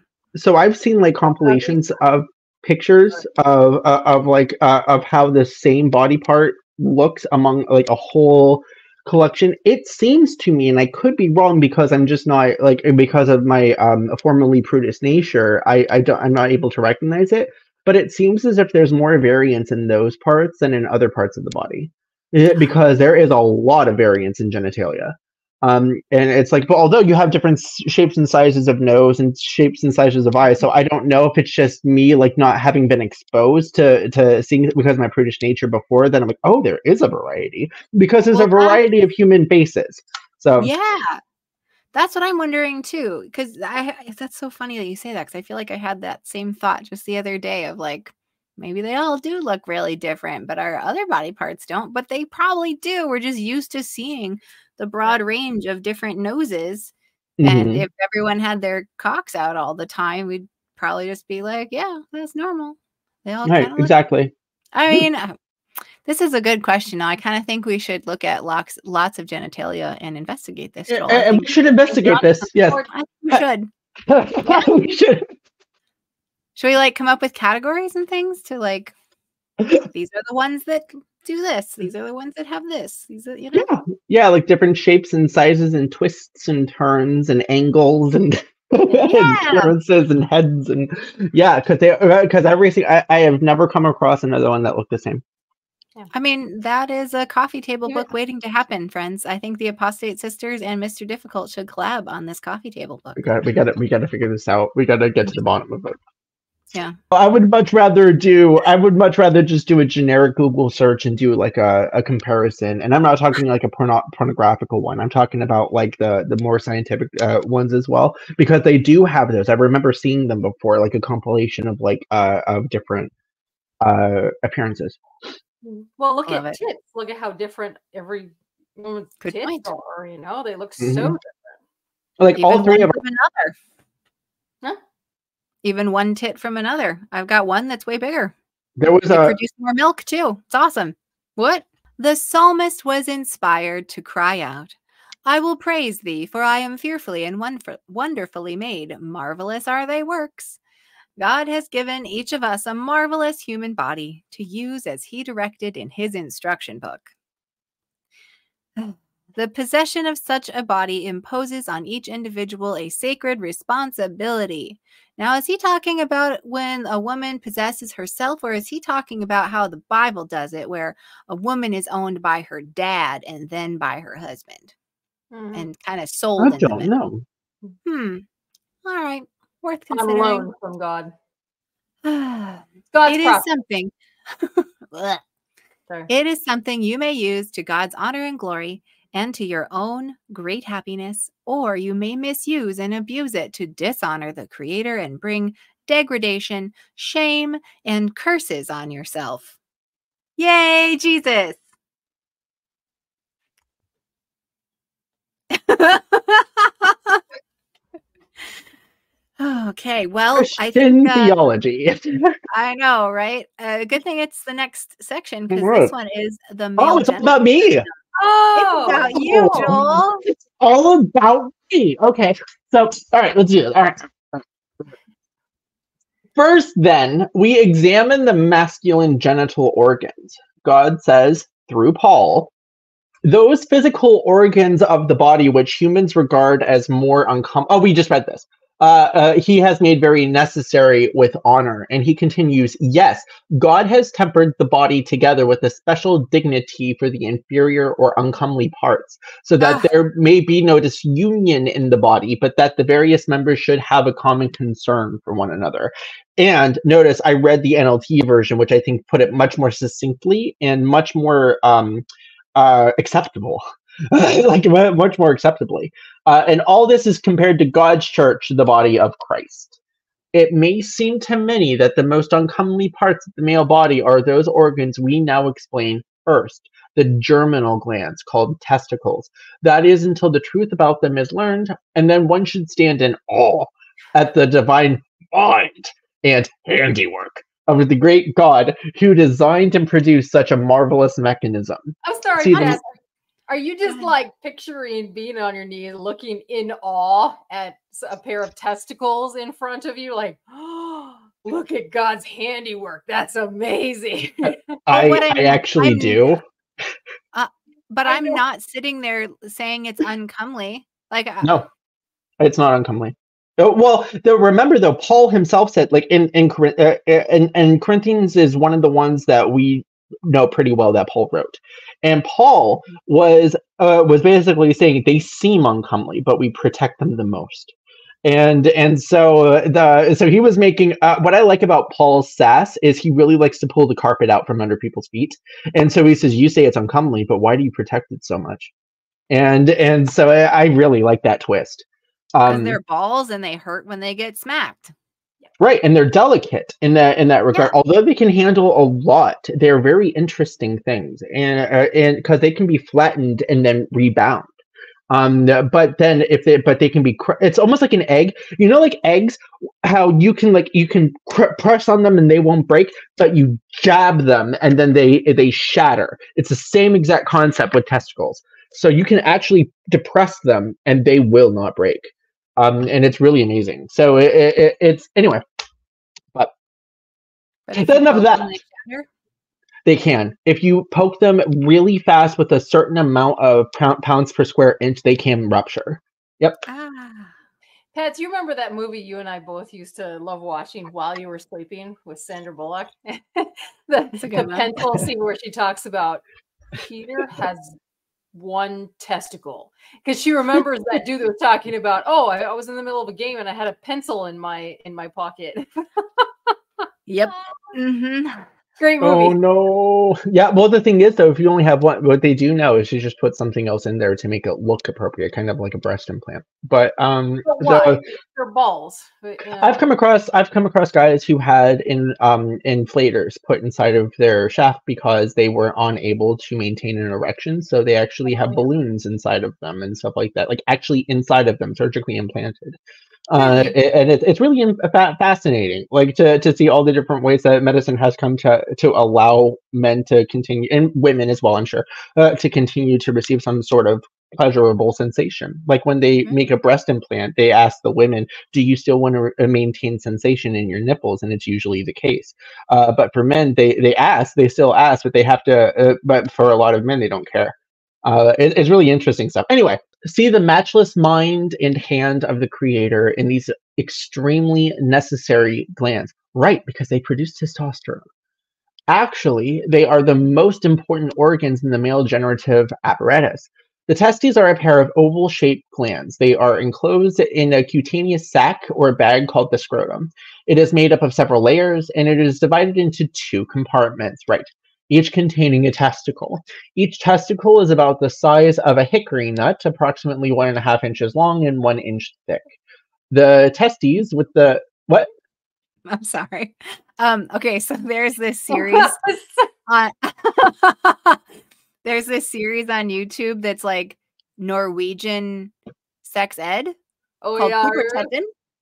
So I've seen like compilations of pictures of uh, of like uh, of how the same body part looks among like a whole collection. It seems to me, and I could be wrong because I'm just not like because of my um formerly prudish nature. I I don't I'm not able to recognize it. But it seems as if there's more variance in those parts than in other parts of the body, because there is a lot of variance in genitalia. Um, and it's like, but although you have different shapes and sizes of nose and shapes and sizes of eyes, so I don't know if it's just me like not having been exposed to to seeing because of my prudish nature before. Then I'm like, oh, there is a variety because there's Well, a variety of human faces. So Yeah. That's what I'm wondering too. Because I that's so funny that you say that because I feel like I had that same thought just the other day of like maybe they all do look really different, but our other body parts don't. But they probably do. We're just used to seeing the broad range of different noses. And mhm. if everyone had their cocks out all the time, we'd probably just be like, yeah, that's normal. They all right, exactly. I mean, uh, this is a good question. I kind of think we should look at lots, lots of genitalia and investigate this. Joel. And we should investigate this. Yes, we should. we should. Should we like come up with categories and things to like? These are the ones that do this. Mm. These are the ones that have this. These are you know. Yeah, yeah, like different shapes and sizes and twists and turns and angles and, and Yeah. appearances and heads and yeah, because they uh, because every I, I have never come across another one that looked the same. I mean, that is a coffee table Yeah. book waiting to happen, friends. I think the Apostate Sisters and Mr. Difficult should collab on this coffee table book. We got we got to we got to figure this out. We got to get to the bottom of it. Yeah. I would much rather do. I would much rather just do a generic Google search and do like a, a comparison. And I'm not talking like a porno- pornographical one. I'm talking about like the the more scientific uh, ones as well because they do have those. I remember seeing them before, like a compilation of like uh of different uh appearances. Well, look Love at it. tits. Look at how different every woman's Good tits point. are. You know, they look Mhm. so different. Like all three of from another. Even one tit from another. I've got one that's way bigger. there was a produce more milk too. It's awesome. What? The psalmist was inspired to cry out, I will praise thee, for I am fearfully and wonderfully made. Marvelous are thy works. God has given each of us a marvelous human body to use as he directed in his instruction book. The possession of such a body imposes on each individual a sacred responsibility. Now, is he talking about when a woman possesses herself, or is he talking about how the Bible does it, where a woman is owned by her dad and then by her husband Mhm. and kind of sold I don't know. Hmm. All right. Worth On considering. loan from God. it God's is something. It is something you may use to God's honor and glory and to your own great happiness, or you may misuse and abuse it to dishonor the Creator and bring degradation, shame, and curses on yourself. Yay, Jesus! okay, well, I think uh, theology. I know, right? Uh, good thing it's the next section because this one is the oh, it's about me. Oh, It's about you. Joel. It's all about me. Okay. So, all right, let's do it. All right. First, then, we examine the masculine genital organs. God says through Paul, those physical organs of the body which humans regard as more uncommon. Oh, we just read this. Uh, uh, he has made very necessary with honor. And he continues, yes, God has tempered the body together with a special dignity for the inferior or uncomely parts, so that Ah. there may be no disunion in the body, but that the various members should have a common concern for one another. And notice I read the NLT version, which I think put it much more succinctly and much more um, uh, acceptable. like much more acceptably. Uh, and all this is compared to God's church, the body of Christ. It may seem to many that the most uncomely parts of the male body are those organs we now explain first the germinal glands called testicles. That is until the truth about them is learned, and then one should stand in awe at the divine mind and handiwork of the great God who designed and produced such a marvelous mechanism. I'm sorry, See, Jess. the- Are you just like picturing being on your knees, looking in awe at a pair of testicles in front of you, like, oh, look at God's handiwork. That's amazing. I, I I actually I'm- do. But I I'm not sitting there saying it's uncomely. Like, uh, No, it's not uncomely. Oh, well, though, remember though, Paul himself said, like in in, Corin- uh, uh, in in Corinthians is one of the ones that we know pretty well that Paul wrote, and Paul was uh, was basically saying they seem uncomely, but we protect them the most. And and so uh, the so he was making uh, what I like about Paul's sass is he really likes to pull the carpet out from under people's feet, and so he says, "You say it's uncomely, but why do you protect it so much?" And and so I, I really like that twist. Um, they're balls and they hurt when they get smacked. Right, and they're delicate in that in that regard. Although they can handle a lot, they're very interesting things, and uh, and because they can be flattened and then rebound. Um, but then if they but they can be cr- it's almost like an egg. You know, like eggs, how you can like you can cr- press on them and they won't break, but you jab them and then they they shatter. It's the same exact concept with testicles. So you can actually depress them and they will not break. Um, and it's really amazing. So it, it- it's anyway. But if Then you enough of poke that. them, they shatter. They can. If you poke them really fast with a certain amount of pounds per square inch, they can rupture. Yep. Ah. Pat, do you remember that movie you and I both used to love watching while you were sleeping with Sandra Bullock? the That's a the good one. pencil scene where she talks about Peter has one testicle because she remembers that dude that was talking about. Oh, I, I was in the middle of a game and I had a pencil in my in my pocket. Yep. Mm-hmm. Great movie. Oh no! Yeah. Well, the thing is, though, if you only have one, what they do now is you just put something else in there to make it look appropriate, kind of like a breast implant. But um, But the- why? They're balls. But, you know. I've come across I've come across guys who had in um inflators put inside of their shaft because they were unable to maintain an erection, so they actually have Oh, yeah. balloons inside of them and stuff like that, like actually inside of them, surgically implanted. Uh, and it's it's really fascinating, like to to see all the different ways that medicine has come to to allow men to continue and women as well, I'm sure, uh, to continue to receive some sort of pleasurable sensation. Like when they Mhm. make a breast implant, they ask the women do you still want to re- maintain sensation in your nipples and it's usually the case uh, but for men they they ask they still ask but they have to uh, but for a lot of men they don't care uh, it- it's really interesting stuff anyway see the matchless mind and hand of the creator in these extremely necessary glands right because they produce testosterone actually they are the most important organs in the male generative apparatus the testes are a pair of oval shaped glands. They are enclosed in a cutaneous sac or bag called the scrotum. It is made up of several layers and it is divided into two compartments, right? Each containing a testicle. Each testicle is about the size of a hickory nut, approximately one and a half inches long and one inch thick. The testes with the what? I'm sorry. Um, okay, so there's this series on there's this series on YouTube that's like Norwegian sex ed oh called yeah. I heard- Pubertetten.